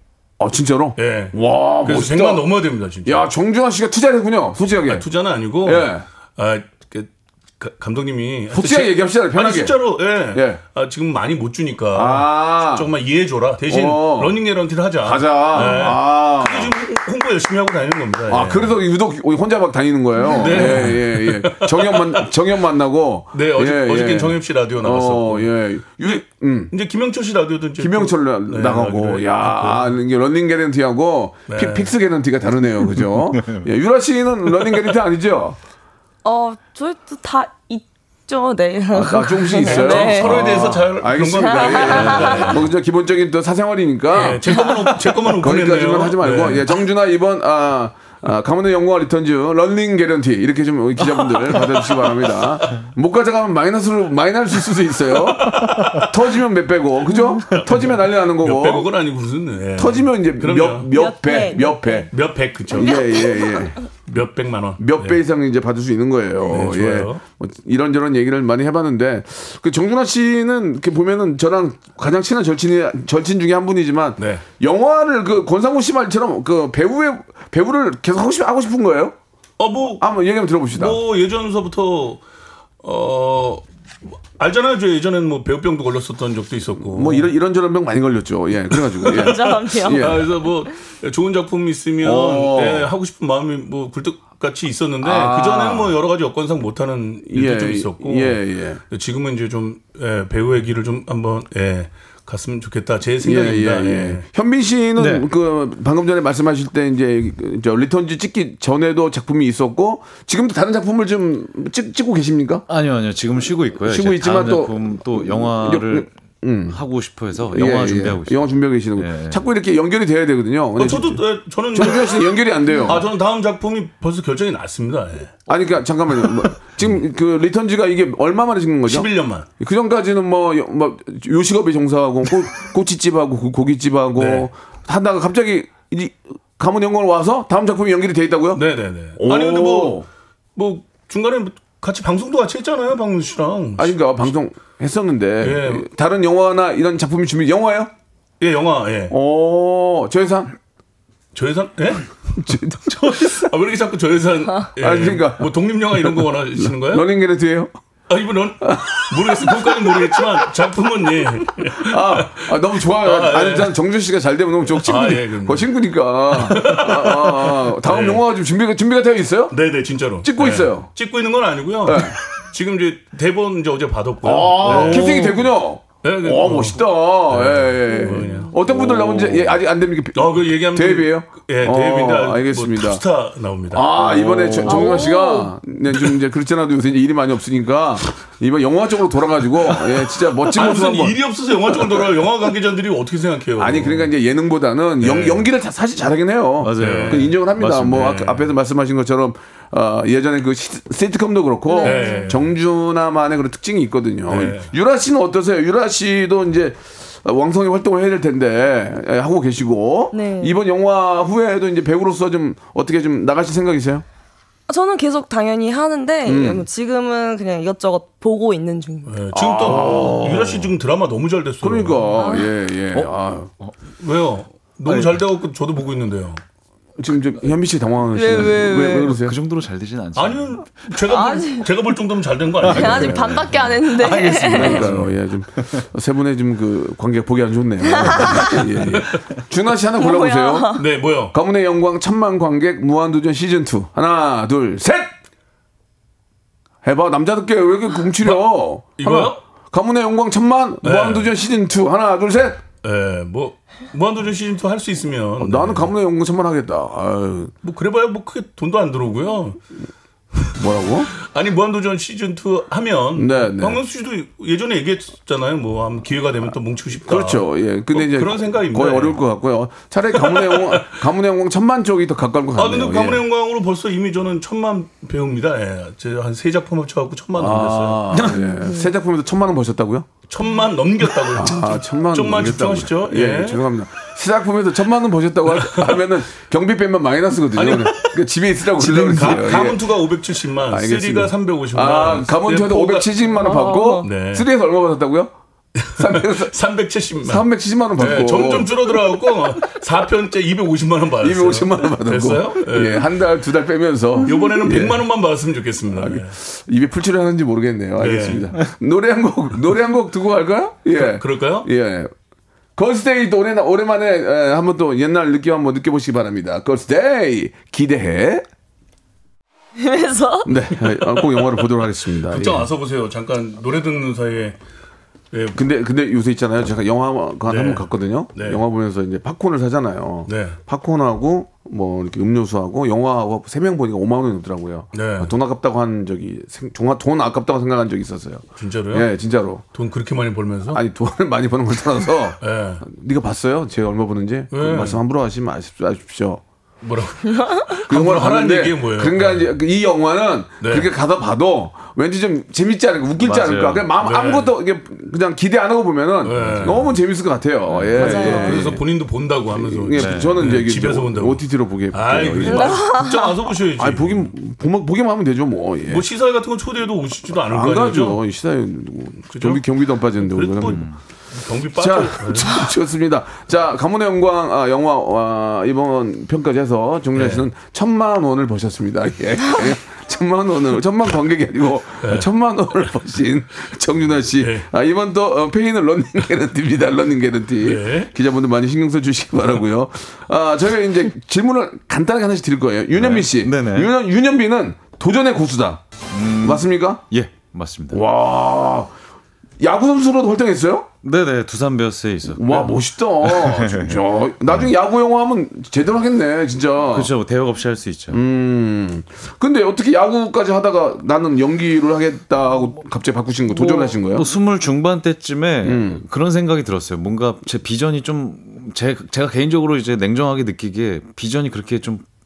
아 진짜로? 예. 와 그래서 멋있다. 100만 넘어야 됩니다, 진짜. 야 정준하 씨가 투자했군요. 솔직하게. 투자는 아니고. 예. 아, 그, 가- 감독님이. 솔직하게 제- 얘기합시다, 편하게. 아니, 진짜로, 예. 예. 아, 지금 많이 못 주니까. 아 조금만 이해해줘라. 대신 어. 러닝 개런티를 하자. 가자. 예. 아. 그게 지금 홍보 열심히 하고 다니는 겁니다. 예. 아, 그래서 유독 혼자 막 다니는 거예요. 네. 예, 예, 예. 정엽 만, 정엽 만나고. 네, 어저 예, 어저께 예. 정엽 씨 라디오 나갔었고. 어, 예. 유, 음. 이제 김영철 씨 라디오도 이제 그 김영철 나- 네, 나가고 라디오에 야 아, 이게 런닝 개런티하고 네. 피- 픽스 개런티가 다르네요 그죠 예, 유라 씨는 런닝 개런티 아니죠 어, 저희도 다 있죠, 네. 아, 조금씩 있어요 네. 서로에 대해서 잘 네, 아, 알겠습니다 예, 예. 뭐 그저 기본적인 또 사생활이니까 예, 제 것만 없- 제 것만 거기까지만 오픈했네요. 하지 말고 네. 예, 정준하 이번 아, 아 가문의 영광 리턴즈 런닝 개런티 이렇게 좀 우리 기자분들 받아주시기 바랍니다 못 가져가면 마이너스로 마이너스 수수 있어요 터지면 몇 배고 그죠 터지면 난리 나는 거고 백억은 아니고 무슨 예. 어? 터지면 이제 그럼요. 몇몇 몇 배 배. 몇 배 몇백 그쵸? 예 예, 예. 몇 백만 원. 예. 몇 배 이상 이제 받을 수 있는 거예요. 네, 예. 좋아요. 뭐 이런저런 얘기를 많이 해봤는데 그 정준하 씨는 이렇게 보면은 저랑 가장 친한 절친이 절친 중에 한 분이지만 네. 영화를 그 권상우 씨 말처럼 그 배우의 배우를 계속 하고 싶 하고 싶은 거예요? 어뭐 한번 얘기 한번 들어봅시다. 뭐 예전서부터 어 알잖아요. 저 예전엔 뭐 배우병도 걸렸었던 적도 있었고. 뭐 이런 이런저런 병 많이 걸렸죠. 예, 그래가지고 예. 감사합니다. 예. 아, 그래서 뭐 좋은 작품 있으면 어. 예, 하고 싶은 마음이 뭐 굴뚝같이 있었는데 아. 그 전에는 뭐 여러 가지 여건상 못하는 일도 예, 좀 있었고 예, 예. 지금은 이제 좀 예, 배우의 길을 좀 한번 예, 갔으면 좋겠다. 제 예, 생각입니다. 예, 예, 예. 현빈 씨는 네. 그 방금 전에 말씀하실 때 이제 저 리턴즈 찍기 전에도 작품이 있었고 지금도 다른 작품을 좀 찍, 찍고 계십니까? 아니요, 아니요. 지금 쉬고 있고요. 쉬고 이제 있지만 다음 또- 음. 작품 또 영화를 하고 싶어 해서 영화 예, 예. 준비하고 있어요. 영화 준비하고 계시는 거. 예. 자꾸 이렇게 연결이 돼야 되거든요. 어, 저도 예, 저는 정준현 씨는 연결이 안 돼요. 아 저는 다음 작품이 벌써 결정이 났습니다. 예. 아니 그러니까 잠깐만요. 뭐, 지금 그 리턴즈가 이게 얼마 만에 찍는 거죠? 11년만. 그 전까지는 뭐, 요- 뭐 요식업에 종사하고 고, 꼬치집하고 고- 고깃집하고 네. 하다가 갑자기 이 가문 연구원 와서 다음 작품이 연결이 돼 있다고요? 네네네. 오. 아니 근데 뭐, 뭐 중간에 뭐 같이 방송도 같이 했잖아요, 박문 씨랑. 아니 그러니까 방송 했었는데 예. 다른 영화나 이런 작품이 준비 영화요? 예, 영화. 예. 어. 오, 저 예산. 저 예산? 예? 저 예산. 아, 왜 이렇게 자꾸 저 예산? 예. 아니, 그러니까. 뭐 독립영화 이런 거 원하시는 거예요? 러닝게레 뒤에요? 아, 이분 은 모르겠어요. 그것까지는 모르겠지만 작품은 예. 아, 아, 너무 좋아요. 아, 아, 예. 일단 정준 씨가 잘 되면 너무 좋고 친구니, 아, 예, 그럼요. 어, 친구니까. 아, 아, 아. 다음 네. 영화가 지금 준비가 준비가 되어 있어요? 네네, 진짜로. 찍고 예. 있어요. 네. 찍고 있는 건 아니고요. 지금 이제 대본 이제 어제 받았고요. 아, 네. 캐스팅이 되군요. 네, 네. 와 멋있다. 예, 예. 그냥. 어떤 분들 나온지 예, 아직 안 됩니까? 어, 그 얘기하면 대회예요? 예, 대회입니다. 어, 알겠습니다. 뭐 탑스타 나옵니다. 아 이번에 정- 정용화 씨가 어. 네, 좀 이제 그렇잖아도 요새 이제 일이 많이 없으니까 이번 영화 쪽으로 돌아가지고 예 진짜 멋진 모습 아니, 무슨 한번. 일이 없어서 영화 쪽으로 돌아가 영화 관계자들이 어떻게 네. 생각해요? 아니 그러니까 이제 예능보다는 연, 연기를 자- 사실 잘하긴 해요. 맞아요. 그 인정을 합니다. 맞습니다. 뭐 네. 아까 앞에서 말씀하신 것처럼 어, 예전에 그 시- 시트콤도 그렇고 네. 정준하만의 그런 특징이 있거든요. 네. 유라 씨는 어떠세요? 유라 씨도 이제 왕성히 활동을 해야 될 텐데 예, 하고 계시고 네. 이번 영화 후에도 이제 배우로서 좀 어떻게 좀 나가실 생각이세요? 저는 계속 당연히 하는데 음. 뭐 지금은 그냥 이것저것 보고 있는 중입니다. 네. 예, 지금 또 유라 씨 지금 드라마 너무 잘 됐어요. 아. 그러니까 예예 아, 어? 왜요? 너무 잘 돼갖고 저도 보고 있는데요. 지금 좀 현미 씨 당황하시네요. 예, 왜, 왜, 왜? 그러세요? 그 정도로 잘 되진 않죠. 아니요, 제가 볼, 아니. 제가 볼 정도면 잘 된 거 아니에요? 그냥 아직 반밖에 안 했는데. 그러니까요. 네. 예, 좀 세 분의 좀 그 관계가 보기 안 좋네요. 예, 예. 준하 씨 하나 골라보세요. 네, 뭐요? 가문의 영광 천만 관객 무한도전 시즌 2 하나 둘 셋. 해봐 남자들께 왜 이렇게 궁치려? 뭐? 이거요? 네. 하나. 가문의 영광 천만 무한도전 시즌 2 하나 둘 셋. 예, 뭐 무한도전 시즌 2 할 수 있으면 어, 나는 그- 가문의 영광 천만 하겠다. 아유, 뭐 그래봐야 뭐 크게 돈도 안 들어오고요. 뭐라고? 아니 무한도전 시즌 2 하면 네, 네. 박명수 씨도 예전에 얘기했잖아요. 뭐 한번 기회가 되면 또 뭉치고 싶다. 그렇죠. 예. 근데 뭐 이제 그런 생각입니다. 거의 예. 어려울 것 같고요. 차라리 가문의 영광 가문의 영광 천만 쪽이 더 가까울 것 아 같네요. 근데 가문의 예. 영광으로 벌써 이미 저는 천만 배우입니다. 예. 제가 한 세 작품 합쳐갖고 천만 아, 넘겼어요. 예. 새 작품에서 천만 원 버셨다고요? 천만 넘겼다고요. 아, 천만 원. 좀만 넘겼다고요. 집중하시죠. 예. 예. 죄송합니다. 시작품에서 천만 원 버셨다고 하- 하면은 경비빼면 마이너스거든요. 그러니까 집에 있으라고 그러는 거예요. 예. 가문투가 570만, 알겠습니다. 3가 350만. 아, 가문투에도 570만 원 받고 네. 3에서 얼마 받았다고요? 300에서 370만. 370만 원 받고 네, 점점 줄어들어갖고 4편째 250만 원 받았어요. 250만 원 받았고 됐어요? 예, 예. 한 달 두 달 빼면서 이번에는 100만 원만 받았으면 좋겠습니다. 네. 입에 풀칠을 하는지 모르겠네요. 알겠습니다. 노래 한 곡 노래 한 곡 듣고 갈까요? 예. 그럴까요? 예. 걸스데이 또 오랜, 오랜만에 에, 한번 또 옛날 느낌 한번 느껴보시기 바랍니다. 걸스데이 기대해. 그래서 네, 아, 꼭 영화를 보도록 하겠습니다. 걱정 예. 와서 보세요. 잠깐 노래 듣는 사이에 예, 근데 근데 요새 있잖아요. 제가 영화관 네. 한 번 갔거든요. 네. 영화 보면서 이제 팝콘을 사잖아요. 네. 팝콘하고 뭐 이렇게 음료수하고 영화하고 세 명 보니까 5만 원이 넘더라고요. 네. 아, 돈 아깝다고 한 적이 생- 종아- 돈 아깝다고 생각한 적이 있었어요. 진짜로요? 예, 진짜로. 돈 그렇게 많이 벌면서 아니 돈을 많이 버는 걸 떠나서 예. 네가 봤어요? 제가 얼마 버는지 그 네. 말씀 함부로 하시면 아쉽, 아쉽죠. 뭐라고? 그 영화를 하라는 하는데 얘기예요, 뭐예요? 그러니까 네. 이제 그이 영화는 네. 그렇게 가서 봐도 왠지 좀 재밌지 않을까 웃길지 맞아요. 않을까 그냥 마음 네. 아무것도 이게 그냥 기대 안 하고 보면은 네. 너무 재밌을 것 같아요. 예, 예, 그래서 예. 본인도 본다고 하면서 예, 저는 이제 네, 이게 집에서 이제 본다고. OTT로 보게 아이 볼게요. 그러지 예. 마. 걱정 와서 보셔야지. 아니 뭐 보긴 보면 보기만 하면 되죠 뭐. 예. 뭐 시사회 같은 거 초대해도 오시지도 않을 안 거 아니죠? 가죠. 이 시사에 뭐 경비 경비도 안 빠지는데 그래도 또 오늘은. 경비 자, 빠져. 좋습니다. 자, 가문의 영광 아, 영화 아, 이번 편까지 해서 정준하 씨는 네. 천만 원을 버셨습니다. 예. 천만 원을 천만 관객이 아니고 천만 원을 버신 정준하 씨. 네. 아, 이번 또 어, 페인은 런닝 개런티입니다. 런닝 개런티. 네. 기자분들 많이 신경 써 주시기 바라고요. 아, 저희가 이제 질문을 간단하게 하나씩 드릴 거예요. 윤현미 씨. 네네. 음. 윤현, 윤현미는 도전의 고수다. 맞습니까? 예, 맞습니다. 와. 야구 선수로도 활동했어요? 네네 두산 베어스에 있어. 와 멋있다. 진짜. 나중에 야구 영화 하면 제대로 하겠네 진짜. 네. 그렇죠 대역 없이 할 수 있죠. 음. 근데 어떻게 야구까지 하다가 나는 연기를 하겠다고 갑자기 바꾸신 거 도전하신 거예요? 뭐 스물 중반 때쯤에 음. 그런 생각이 들었어요. 뭔가 제 비전이 좀 제, 제가 개인적으로 이제 냉정하게 느끼기에 비전이 그렇게 좀